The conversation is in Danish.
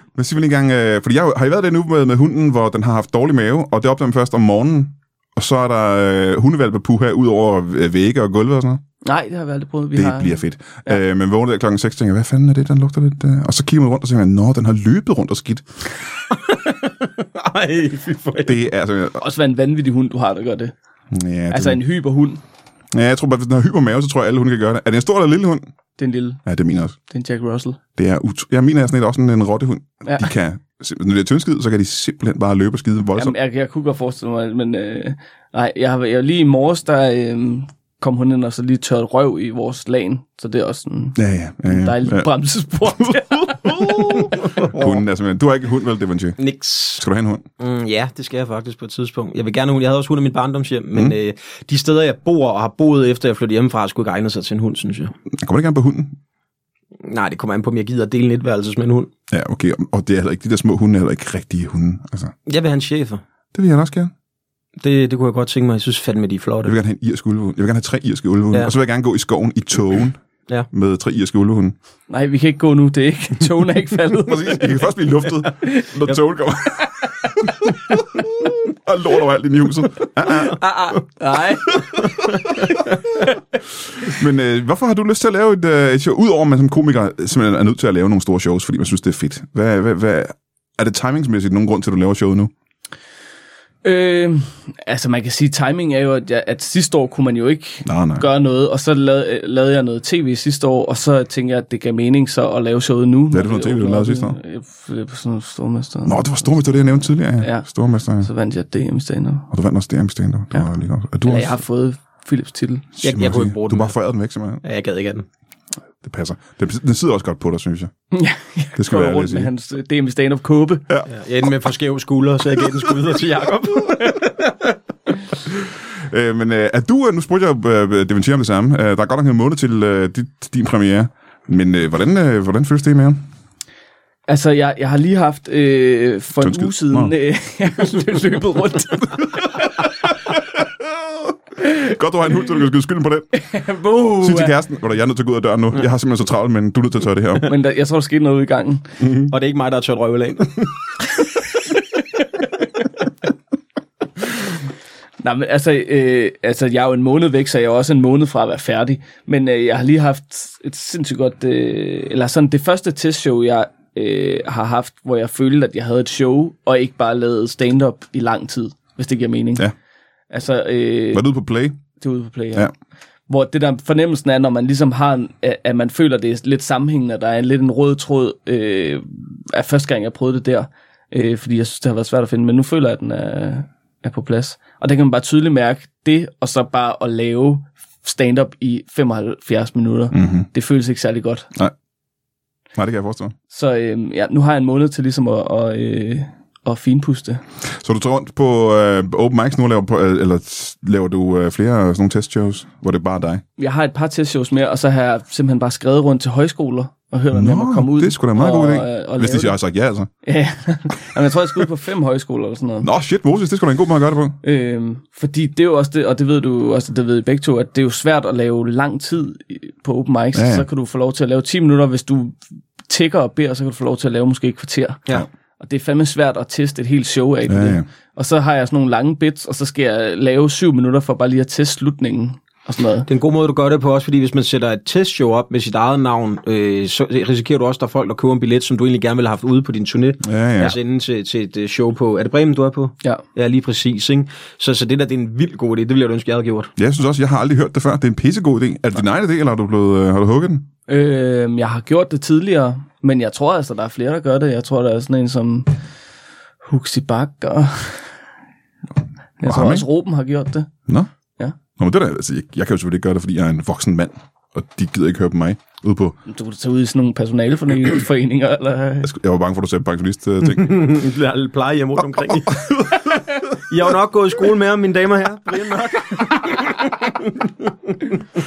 Men sig vel en gang, øh, fordi jeg har I været der nu med, med hunden, hvor den har haft dårlig mave, og det opdager man først om morgenen, og så er der øh, hundevalpe puha ud over øh, vægge og gulve og sådan noget. Nej, det har vi aldrig prøvet. Vi Det har... bliver fedt. Ja. Øh, men vågner der klokken 6, tænker jeg, hvad fanden er det, den lugter lidt? øh?" Og så kigger man rundt og tænker, nå, den har løbet rundt og skidt. Ej, fy for helvede. Det er altså... øh, Også være en vanvittig hund, du har, der gør det. Ja, det, Altså en hyperhund. ja, jeg tror bare, hvis den har hypermave, så tror jeg, alle hunde kan gøre det. Er det en stor eller lille hund? Det er en lille. Ja, det er min også. Det er en Jack Russell. Det er ut- jeg mener, jeg er sådan lidt også sådan en rottehund. Ja. Ja. De kan, simpelthen- når det er tyndskid, så kan de simpelthen bare løbe og skide voldsomt. Jamen, jeg, jeg kunne godt forestille mig, men øh, nej, jeg har jeg, lige i morges, der øh, kom hun ind og så lige tørret røv i vores lagen, så det er også sådan Ja, ja, ja, ja. en dejlig ja. ja. bremsespor. Hunden er simpelthen. Du har ikke en hund, vel, Devonshire? Niks. Skal du have en hund? Mm, ja, det skal jeg faktisk på et tidspunkt. Jeg vil gerne have hund. Jeg havde også hund i mit barndomshjem, men øh, de steder, jeg bor og har boet efter, jeg flyttede hjemmefra, skulle ikke egne sig til en hund, synes jeg. Kommer det ikke an på hunden? Nej, det kommer an på, om jeg gider at dele netværelses med en hund. Ja, okay. Og det er heller ikke, de der små hunde er heller ikke rigtige hunde. Altså, Jeg vil have en chefer. det vil jeg da også gerne. Det, det kunne jeg godt tænke mig. Jeg synes fandme, de er flotte. Jeg vil gerne have en irsk ulvehund. Jeg vil gerne have tre irske ulvehunde. Ja. Ja. Og så vil jeg gerne gå i skoven i togen. Ja. med tre irske ulvehunde. Nej, vi kan ikke gå nu, det er ikke, togen er ikke faldet. Præcis, I kan først blive luftet, når toget kommer. og lort overalt inde i huset. ah, ah, nej, Men øh, hvorfor har du lyst til at lave et, øh, et show? Udover at man som komiker simpelthen er nødt til at lave nogle store shows, fordi man synes, det er fedt. Hvad, hvad, hvad, er det timingsmæssigt nogen grund til, at du laver showet nu? øh, altså man kan sige, timing er jo, at, jeg, at sidste år kunne man jo ikke Nej, nej. gøre noget, og så lavede, lavede jeg noget tv sidste år, og så tænkte jeg, at det gav mening så at lave showet nu. Hvad er det for noget tv, du lavede sidste år? Øh, Det var sådan noget stormester. Nå, det var stormester, det jeg nævnte tidligere. Ja. Ja. Stormester, ja. Så vandt jeg DM stand Og du vandt også DM stand up. Ja. Ja. Lige godt. Er du Eller også? jeg har fået Philips titel. Jeg- jeg kunne ikke bruge Du den. bare forærede den væk, simpelthen. Ja, jeg gad ikke af den. Det passer. Den, den sidder også godt på dig, synes jeg. Ja, Det skal går være rundt ærligt med at hans øh, DM stand-up kåbe. Ja. Ja, jeg endte med for skæve skuldre, så jeg gav den sgu videre til Jacob. sige. Øh, men øh, er du, øh, nu spurgte jeg øh, Devin Thier om det samme. Øh, der er godt nok en måned til øh, dit, din premiere. Men øh, hvordan, øh, hvordan føles det i maven? Altså, jeg, jeg har lige haft øh, for en Tyndskid. uge Nå. siden øh, løbet rundt. Godt, du har en hund, så du kan skyde skylden på den. Wow. Sig til kæresten, hvor jeg er nødt til at gå ud af døren nu. Jeg har simpelthen så travlt, men du er nødt til at tørre det her om. Men der, jeg tror, der skete noget ude i gangen. Og det er ikke mig, der har tørt røvel af. Nej, men altså, øh, altså, jeg er jo en måned væk, så jeg er også en måned fra at være færdig. Men øh, jeg har lige haft et sindssygt godt... Øh, eller sådan, det første testshow, jeg øh, har haft, hvor jeg følte, at jeg havde et show, og ikke bare lavet stand-up i lang tid, hvis det giver mening. Ja. Altså, øh, Var du ude på play? det er ude på Play, Ja. ja. Hvor det der fornemmelsen er, når man ligesom har, en, at- at man føler, det er lidt sammenhængende, og der er en, lidt en rød tråd øh, af første gang, jeg prøvede det der. Øh, fordi jeg synes, det har været svært at finde, men nu føler jeg, at den er, er på plads. Og det kan man bare tydeligt mærke, det og så bare at lave stand-up i 75 minutter, mm. Mm-hmm. det føles ikke særlig godt. Nej, det kan jeg forstå. Så øh, ja, nu har jeg en måned til ligesom at, at, øh, at finpuste. Så du tager rundt på øh, open mics nu, og laver, på, øh, eller s- laver du øh, flere sådan nogle testshows, hvor det er bare dig? Jeg har et par testshows mere, og så har jeg simpelthen bare skrevet rundt til højskoler og hørt, om jeg må komme ud. det er sgu da en meget og, god idé. øh, og Hvis lave de siger, har sagt ja, altså. Ja, Jamen, jeg tror, jeg skal ud på fem højskoler eller sådan noget. Nå, shit, Moses, det skulle da en god måde at gøre det på. Øhm, fordi det er jo også det, og det ved du også, det ved I begge to, at det er jo svært at lave lang tid i- på open mics. Ja, Ja, ja. Så kan du få lov til at lave 10 minutter, hvis du tigger og beder, så kan du få lov til at lave måske et kvarter. Ja. Og det er fandme svært at teste et helt show af. Ja, ja. Ja. Og så har jeg sådan nogle lange bits, og så skal jeg lave syv minutter for bare lige at teste slutningen og sådan noget. Det er en god måde, du gør det på også, fordi hvis man sætter et testshow op med sit eget navn, øh, så risikerer du også, at der er folk, der køber en billet, som du egentlig gerne ville have haft ude på din turné. Ja, ja. Altså inden til, til et øh, show på... Er det Bremen, du er på? Ja. Ja, lige præcis. Ikke? Så, så det der, det er en vild god idé. Det ville jeg da ønske, jeg havde gjort. Jeg synes også, jeg har aldrig hørt det før. Det er en pissegod idé. Er det din egen idé, eller har du, blevet, øh, har du hugget den? Øhm, jeg har gjort det tidligere, men jeg tror altså, der er flere, der gør det. Jeg tror, der er sådan en som Huxi Bak, og jeg tror ham, også, ikke? Ruben har gjort det. Nå? Ja. Nå, men det der, altså, jeg, jeg kan jo selvfølgelig ikke gøre det, fordi jeg er en voksen mand, og de gider ikke høre på mig ude på... Du kan tage ud i sådan nogle personaleforeninger, eller... Jeg, skulle- jeg var bange for, at du sagde øh, pensionist-ting. Det bliver alle pleje hjemme rundt omkring. jeg har jo nok gået i skole med ham, mine damer og herrer. Brian Mørk.